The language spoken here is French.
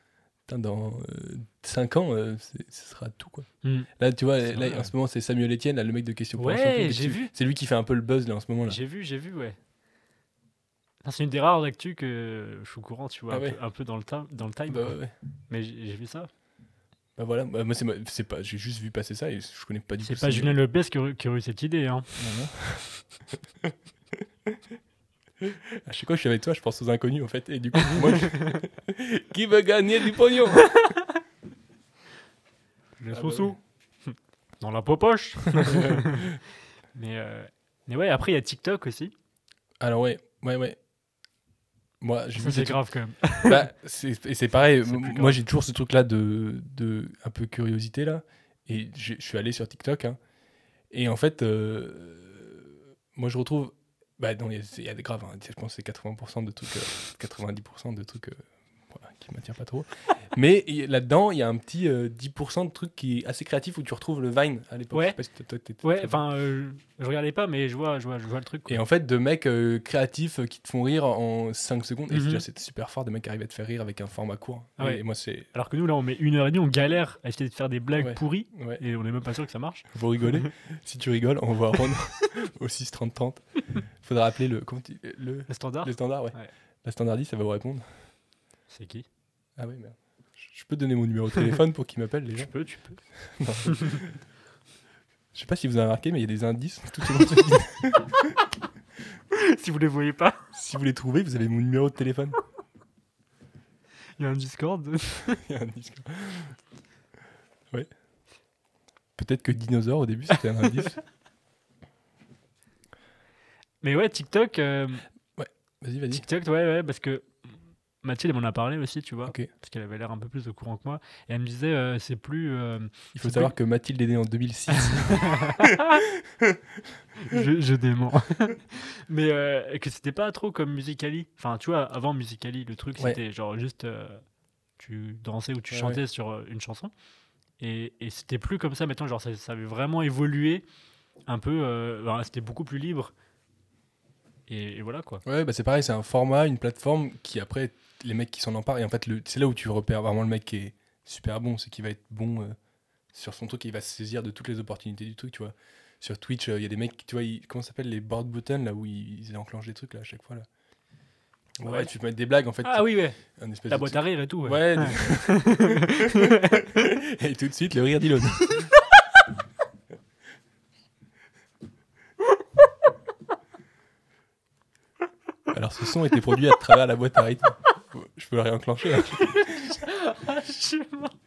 putain, Dans 5 ans, euh, c'est- ce sera tout quoi. Hmm. Là, tu vois, C'est là, vrai. en ce moment, c'est Samuel Etienne, là, le mec de Question pour un Ouais, champion, qui- j'ai vu. C'est lui qui fait un peu le buzz là en ce moment là. J'ai vu, j'ai vu, ouais. Ah, C'est une des rares actus que je suis au courant, tu vois, Ah un, ouais. peu, un peu dans le, tim- dans le time. Bah, quoi. ouais, ouais. Mais j'ai j'ai vu ça. Bah voilà, Bah, moi c'est ma- c'est pas, j'ai juste vu passer ça et je connais pas du tout. C'est pas Samuel. Julien Lepes qui, a eu- qui a eu cette idée. Hein. Non, non. À chaque fois que je suis avec toi, je pense aux inconnus en fait. Et du coup, moi, je- qui veut gagner du pognon Le Ah bah sous-sous. ouais. Dans la peau poche. mais, euh, mais ouais, après, il y a TikTok aussi. Alors ouais, ouais, ouais. Moi, j'ai Ça, vu c'est des trucs- grave quand même. Bah, c'est- et c'est pareil, C'est m- plus grave. moi j'ai toujours ce truc là de, de un peu curiosité là, et j'ai- je suis allé sur TikTok, hein. et en fait, euh, moi je retrouve, bah non, il y a- c'est- il y a des graves, hein. je pense que c'est 80% de trucs, euh, 90% de trucs euh, voilà, qui m'attirent pas trop, mais il- là-dedans il y a un petit euh, 10% de trucs qui est assez créatif où tu retrouves le Vine à l'époque. Ouais. Je sais pas si toi, toi, t'étais Ouais, très enfin, euh, je regardais pas, mais je vois, je vois, je vois le truc. quoi. et en fait, de mecs euh, créatifs euh, qui te font rire en 5 secondes, et je veux Mhm. dire, c'est super fort, des mecs qui arrivent à te faire rire avec un format court. Ah ouais. Et moi, c'est. Alors que nous, là, on met une heure et demie, on galère à essayer de faire des blagues Ouais. pourries Ouais, et on est même pas sûr que ça marche. vous rigolez. si tu rigoles, on va rendre au 6-30-30. Faudra appeler le, comment tu- le, Le standard, le standard, ouais. Ah. Ouais. La standardiste, ça va vous répondre. c'est qui Ah oui, merde. Je je peux donner mon numéro de téléphone pour qu'il m'appelle, les gens Tu peux, tu peux. Non. Je sais pas si vous avez remarqué, mais il y a des indices tout au long de cette vidéo. si vous les voyez pas, Si vous les trouvez, vous avez mon numéro de téléphone. il y a un Discord. Il y a un disque. Ouais. Peut-être que dinosaure au début c'était un indice. mais ouais, TikTok, euh, Vas-y, vas-y. TikTok, ouais, ouais, parce que Mathilde elle m'en a parlé aussi, tu vois. Ok. Parce qu'elle avait l'air un peu plus au courant que moi. Et elle me disait, euh, c'est plus. euh, Il faut savoir que Mathilde est née en 2006. je, je dément. mais euh, que c'était pas trop comme Musicali. Enfin, tu vois, avant Musicali, le truc, Ouais. c'était genre juste euh, tu dansais ou tu Ouais, chantais sur euh, une chanson. Et, et c'était plus comme ça maintenant. Genre, ça, ça avait vraiment évolué un peu. euh, ben, c'était beaucoup plus libre. Et, et voilà quoi. ouais, bah c'est pareil, c'est un format, une plateforme qui après les mecs qui s'en emparent et en fait le- c'est là où tu repères vraiment le mec qui est super bon, c'est qu'il va être bon euh, sur son truc, et il va se saisir de toutes les opportunités du truc, tu vois. Sur Twitch, euh, il y a des mecs, qui- tu vois, ils, comment ça s'appelle les board buttons là où ils, ils enclenchent des trucs là à chaque fois là. Ouais, Ouais. tu peux mettre des blagues en fait, Ah oui, ouais. un espèce La de boîte à rire et tout. Ouais. Ouais. Et tout de suite, le rire d'Ilon. Alors, ce son était produit à travers la boîte à rythme. Je peux le réenclencher. hein.